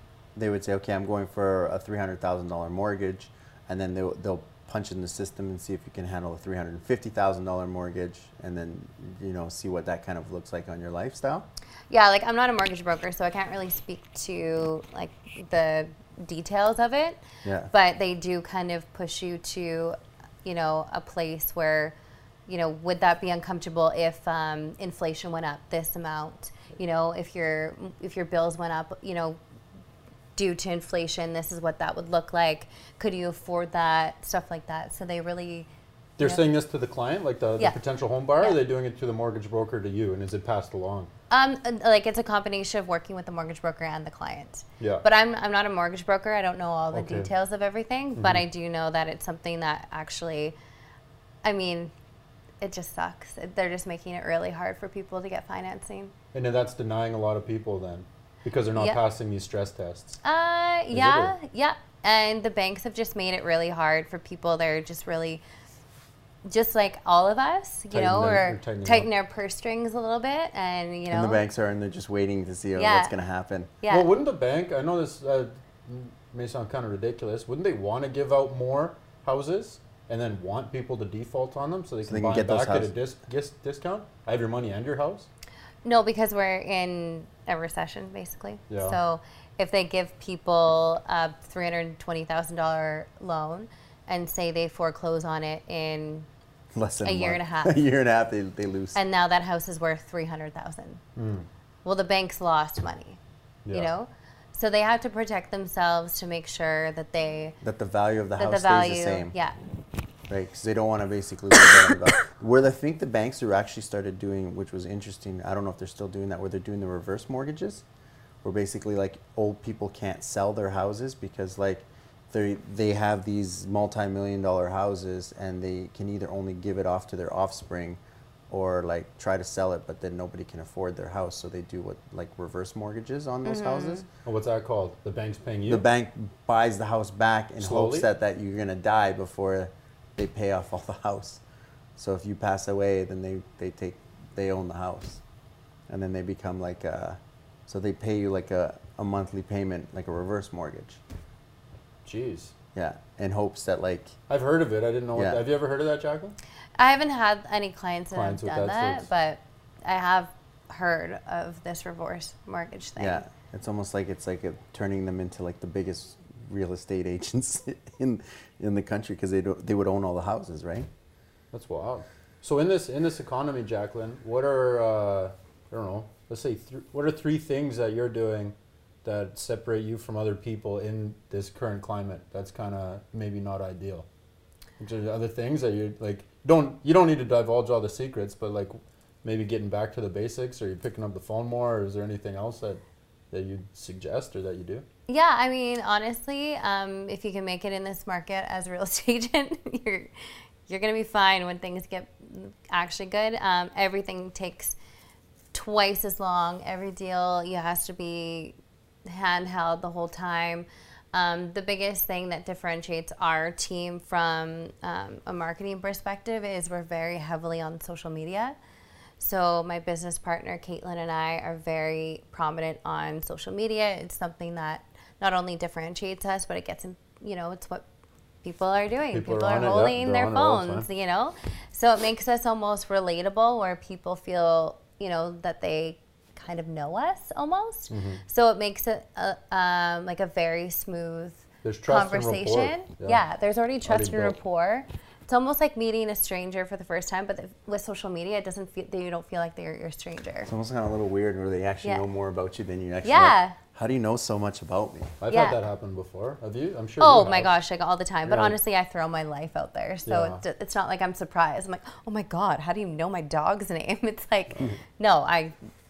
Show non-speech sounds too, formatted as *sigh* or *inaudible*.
they would say, okay, I'm going for a three hundred thousand dollar mortgage, and then they'll they'll punch in the system and see if you can handle a three hundred and fifty thousand dollar mortgage, and then you know see what that kind of looks like on your lifestyle. Yeah, like I'm not a mortgage broker, so I can't really speak to like the details of it. Yeah. but they do kind of push you to you know a place where you know would that be uncomfortable if um, inflation went up this amount you know if your if your bills went up you know due to inflation this is what that would look like could you afford that stuff like that so they really They're Yeah. saying this to the client, like the, Yeah. the potential home buyer, or Yeah. are they doing it to the mortgage broker to you, and is it passed along? um and, like it's a combination of working with the mortgage broker and the client Yeah. but i'm, I'm not a mortgage broker i don't know all the Okay. Mm-hmm. details of everything but i do know that it's something that actually i mean it just sucks It- they're just making it really hard for people to get financing and then that's denying a lot of people then, because they're not Yeah. passing these stress tests. Uh, it yeah, or- yeah. And the banks have just made it really hard for people. They're just really, just like all of us, you Tighten know, their- we're or tighten tighten, it their purse strings a little bit, and you know, And the banks are and they're just waiting to see uh, Yeah. what's going to happen. *laughs* yeah, Well, wouldn't the bank? I know this uh, may sound kind of ridiculous. Wouldn't they want to give out more houses and then want people to default on them so they can they can buy get them those back at a houses. dis- dis- discount? I have your money and your house. no, because we're in a recession basically. Yeah. So if they give people a three hundred twenty thousand dollar loan and say they foreclose on it in, Less than A year month. and a half. *laughs* a year and a half, they they lose. and now that house is worth three hundred thousand. Hmm. Well, the banks lost money. you know so they have to protect themselves to make sure that they that the value of the that house the value stays the same. yeah right? Because they don't want to basically lose out on the- *coughs* where I think the banks are actually started doing, which was interesting. I don't know if they're still doing that, where they're doing the reverse mortgages, where basically like old people can't sell their houses because like they they have these multi million dollar houses and they can either only give it off to their offspring or like try to sell it, but then nobody can afford their house, so they do what like reverse mortgages on those houses. Oh, what's that called? The bank's paying you. The bank buys the house back in Slowly? hopes that that you're gonna die before they pay off all the house. So if you pass away, then they they take they own the house, and then they become like a, so they pay you like a a monthly payment like a reverse mortgage. Jeez. Yeah, in hopes that like I've heard of it. I didn't know. What Yeah. have you ever heard of that, Jacqueline? I haven't had any clients that Clients have with done that that, but I have heard of this reverse mortgage thing. yeah, it's almost like it's like a, turning them into like the biggest real estate agents *laughs* in in the country because they do, they would own all the houses, right? That's wild. So in this in this economy, Jacqueline, what are uh, I don't know. Let's say thr what are three things that you're doing that separate you from other people in this current climate? That's kind of maybe not ideal. Is there other things that you like? Don't you don't need to divulge all the secrets, but like maybe getting back to the basics, or you're picking up the phone more, or is there anything else that that you suggest or that you do? Yeah, I mean, honestly, um, if you can make it in this market as a real estate *laughs* agent, you're you're gonna be fine when things get actually good. Um, everything takes twice as long. Every deal you has to be handheld the whole time. Um, the biggest thing that differentiates our team from um, a marketing perspective is we're very heavily on social media. So my business partner Caitlin and I are very prominent on social media. It's something that not only differentiates us, but it gets in, you know it's what people are doing. People People, are are, on it, yep, holding their they're on it all the phones, time. you know. So it makes us almost relatable, where people feel you know that they kind of know us almost. Mm-hmm. So it makes it a, um, like a very smooth There's trust and rapport. conversation. Yeah. yeah. there's already trust and built. rapport. It's almost like meeting a stranger for the first time, but with social media, it doesn't feel you don't feel like they're your stranger. It's almost kind of a little weird where they actually Yeah. know more about you than you actually. Yeah. know. How do you know so much about me? I've Yeah. had that happen before. Have you? I'm sure. Oh you my have. gosh, like all the time. But Really? honestly, I throw my life out there, so Yeah. it, it's not like I'm surprised. I'm like, oh my god, how do you know my dog's *laughs* name? It's like, Mm-hmm. no, I,